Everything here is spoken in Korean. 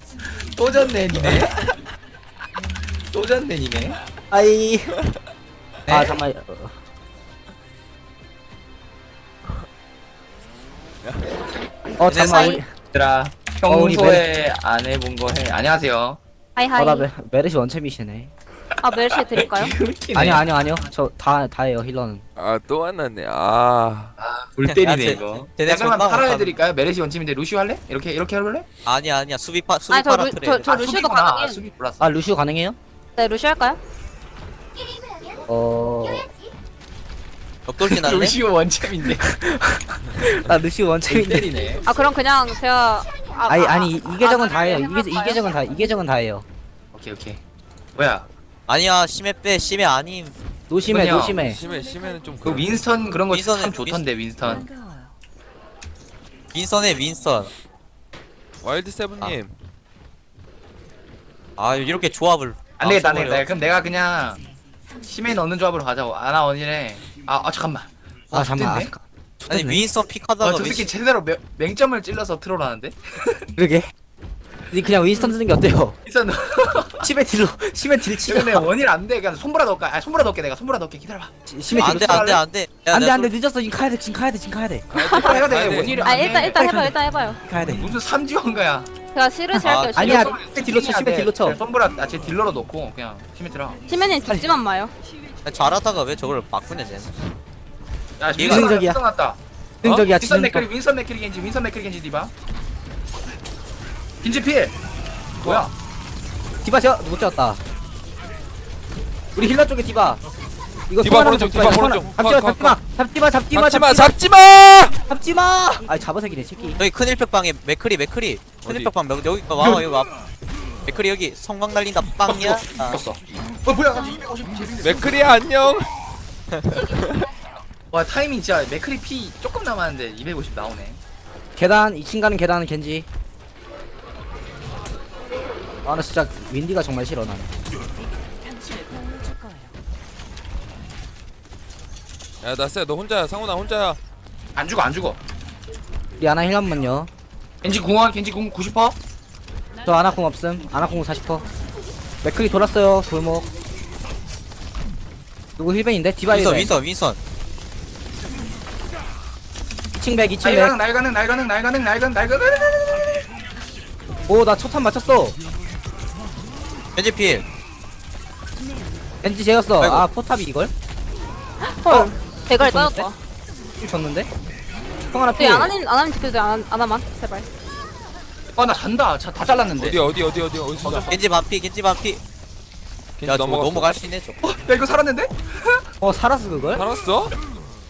또 졌네 니네. 또 졌네 니네. 아이. 아 네? 잠만. 어, 어 네, 잠만. 얘들아 어, 우리 평소에 안 해본 거 해. 안녕하세요. 하이하이. 어나 메르시 원챔이시네. 아 멜시 드릴까요? 아니요 아니요 아니요. 저 다 다예요 힐러는. 아 또 만났네. 아. 아, 골 때리네 야, 이거. 쟤네 잠깐만 존나 팔아 못하네. 해드릴까요? 메르시 원팀인데 루시오 할래? 이렇게 이렇게 해볼래? 아니야 아니야 수비 파 수비 아니, 저 파라 루- 트레 저- 저- 아, 루시오도 수비구나. 아, 수비 몰랐어. 아 루시오 가능해요? 네 루시 할까요? 어. 격돌진 할래? 루시오 원챔인데 아 루시오 골 원챔인데. 때리네. 아 그럼 그냥 제가 아, 아니 아, 아니 이, 이 계정은 다예요. 이 계정 이 해볼까요? 계정은 다 이 계정은 다예요. 오케이 오케이. 뭐야? 아니야 심해 빼 심해 아님 노심해 그건요. 노심해. 심해 심해는 좀. 그 윈스턴 그런 거참 윈스턴은 좋던데 윈스턴. 윈선해 윈선 와일드 세븐님. 아 이렇게 조합을 안 되겠다 안 아, 되겠다. 그럼 내가 그냥 심해 넣는 조합으로 가자고. 아나 원이래. 아, 아 잠깐만. 아 잠만. 아, 좋겠네. 잠깐. 아니. 윈선 픽하다가 아, 저 새끼 제대로 맹, 맹점을 찔러서 트롤하는데? 그러게. 니 그냥 윈스턴 쓰는 게 어때요? 너 심해 딜로 심해 딜 치자. 근데 원일 안 돼. 그냥 손보라 넣을까? 아, 손보라 넣을게 내가 손보라 넣을게. 기다려봐. 심해 딜로 안돼. 안돼 안돼 안돼 안돼 늦었어 지금 가야 돼 지금 가야 돼 지금 가야 돼 손보라 해야 돼. 원일이 안아 돼. 일단 일단 해봐요 일단 해봐요. 가야 돼. 무슨 삼지원가야? 제가 시르시 아, 할게요. 아니야. 시르시. 딜로 쳐, 심해 딜로 쳐. 손보라 아제 딜러로 넣고 그냥 시메트라. 시메님 죽지만 마요. 잘하다가 왜 저걸 바꾸냐 쟤는 야, 얘가 승적이야. 났다. 능적이야 윈선 맥크리 겐지, 윈선 맥크리 겐지 디바. 필. 뭐야? 디바 못 잡았다. 우리 힐러 쪽에 디바. 이거 디바 오른쪽, 잡지 마, 디바 오른쪽. 잡지 마, 컷, 잡지 마, 잡지 마, 잡지 마, 잡지마 잡지 잡지마. 마, 잡지 마. 아, 잡아서기네 새끼. 여기 큰 일팩방에 맥크리 맥크리 큰 어디? 일팩방 몇- 여기 와 와, 여기 와 맥크리 여기 성광 날린다 빵이야 아, 떴어. 어 뭐야? 나 250. 맥크리야 안녕. 와 타이밍 진짜 맥크리 피 조금 남았는데 250 나오네. 계단 2층 가는 계단은 겐지. 아, 나 진짜 윈디가 정말 싫어 나는. 야나 쎄. 너 혼자야. 상훈아 혼자야. 안 죽어 안 죽어. 우리 아나 힐 한번요. 겐지 궁원, 겐지 궁 90퍼. 저 아나콩 없음. 아나콩 40퍼. 맥클이 돌았어요. 돌목. 누구 힐벤인데? 디바 윈선 힐벤. 윈선 윈선 2층 백, 2층 날가능, 백. 날가능, 날가능, 날가능, 날가능, 날가능. 오, 나 초탄 맞췄어. 현재 필 겐지 제였어. 아이고. 아, 포탑이 이걸? 헐. 대가리 줬는데? 빠졌다. 좀 줬는데? 형 하나 저희 필. 아나님 아나님 지켜주세요. 아나 아나만 제발. 아나 잔다. 자, 다 잘랐는데. 어디 어디 어디 어디 어디 어디. 겐지 반피 겐지 반피 겐지 야 저거 넘어갔어. 넘어갈 수 있네 저거 야 이거 살았는데? 어, 살았어, 그걸? 살았어?